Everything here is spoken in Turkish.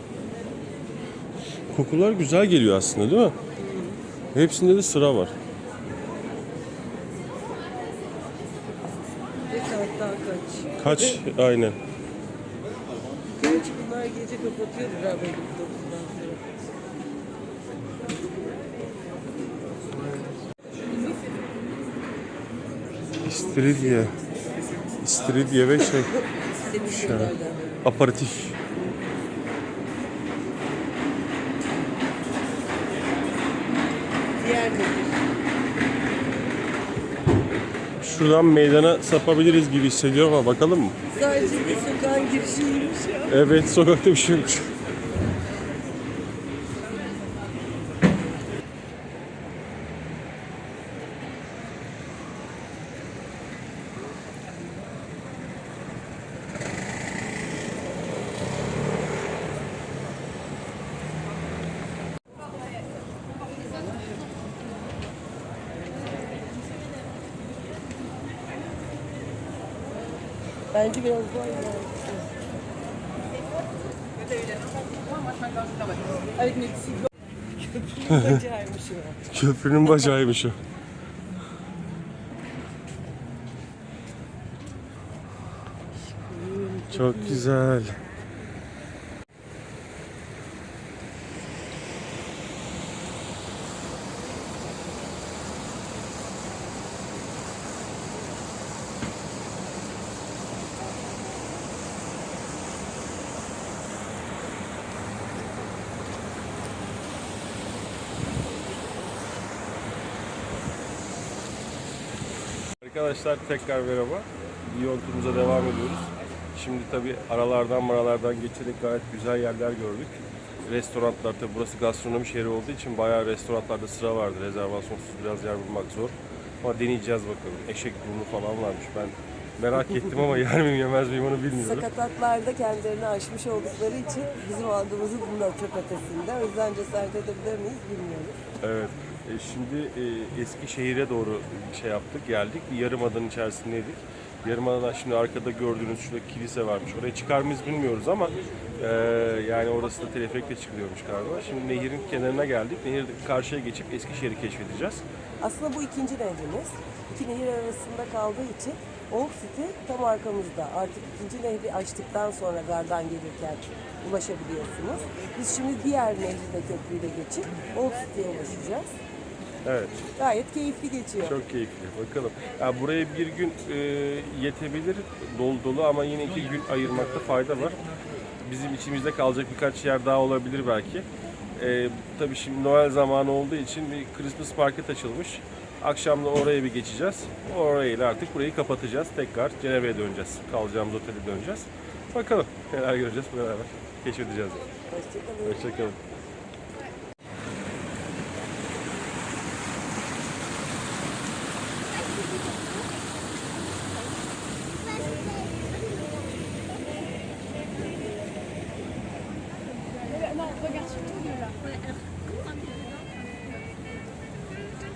Kokular güzel geliyor aslında değil mi? Hepsinde de sıra var. Ne saat daha kaç? Kaç? Aynen. Gerçi bunlar gece kapatıyordur ha İstiridye. İstiridye ve şey, şeylerden. aparatif. Şuradan meydana sapabiliriz gibi hissediyorum ama bakalım mı? Sadece bir sokağın girişiymiş ya. Evet, sokakta bir şey yokmuş. Bence biraz daha ileride. Köprünün bacağıymış o. Köprünün bacağıymış o. Çok güzel. Arkadaşlar tekrar merhaba. Lyon turumuza devam ediyoruz. Şimdi tabi aralardan maralardan geçerek gayet güzel yerler gördük. Restoranlar tabi burası gastronomi şehri olduğu için bayağı restoranlarda sıra vardı. Rezervasyonsuz biraz yer bulmak zor. Ama deneyeceğiz bakalım. Eşek burnu falan varmış. Ben merak ettim ama yer miyim yemez miyim onu bilmiyorum. Sakatatlarda kendilerini aşmış oldukları için bizim algımızı bundan çok ötesinde. O yüzden cesaret edebilir miyiz bilmiyoruz. Evet. E, şimdi e, Eskişehir'e doğru şey yaptık, geldik. Bir yarımadanın içerisindeydik. Yarımadadan şimdi arkada gördüğünüz şurada kilise varmış. Oraya çıkar mıyız bilmiyoruz ama e, yani orası da teleferikle çıkılıyormuş galiba. Şimdi nehirin kenarına geldik. Nehir karşıya geçip Eskişehir'i keşfedeceğiz. Aslında bu ikinci nehrimiz. İki nehir arasında kaldığı için Old City tam arkamızda. Artık ikinci nehri açtıktan sonra gardan gelirken ulaşabiliyorsunuz. Biz şimdi diğer nehri de köprüyle geçip Old City'ye ulaşacağız. Evet, Gayet keyifli geçiyor. çok keyifli. Bakalım. Ya buraya bir gün e, yetebilir, dolu dolu ama yine iki gün ayırmakta fayda var. Bizim içimizde kalacak birkaç yer daha olabilir belki. E, tabii şimdi Noel zamanı olduğu için bir Christmas market açılmış. Akşam da oraya bir geçeceğiz. Orayla artık burayı kapatacağız. Tekrar Cenevre'ye döneceğiz. Kalacağımız otele döneceğiz. Bakalım neler göreceğiz beraber. Keşfedeceğiz. Hoşçakalın. Hoşçakalın.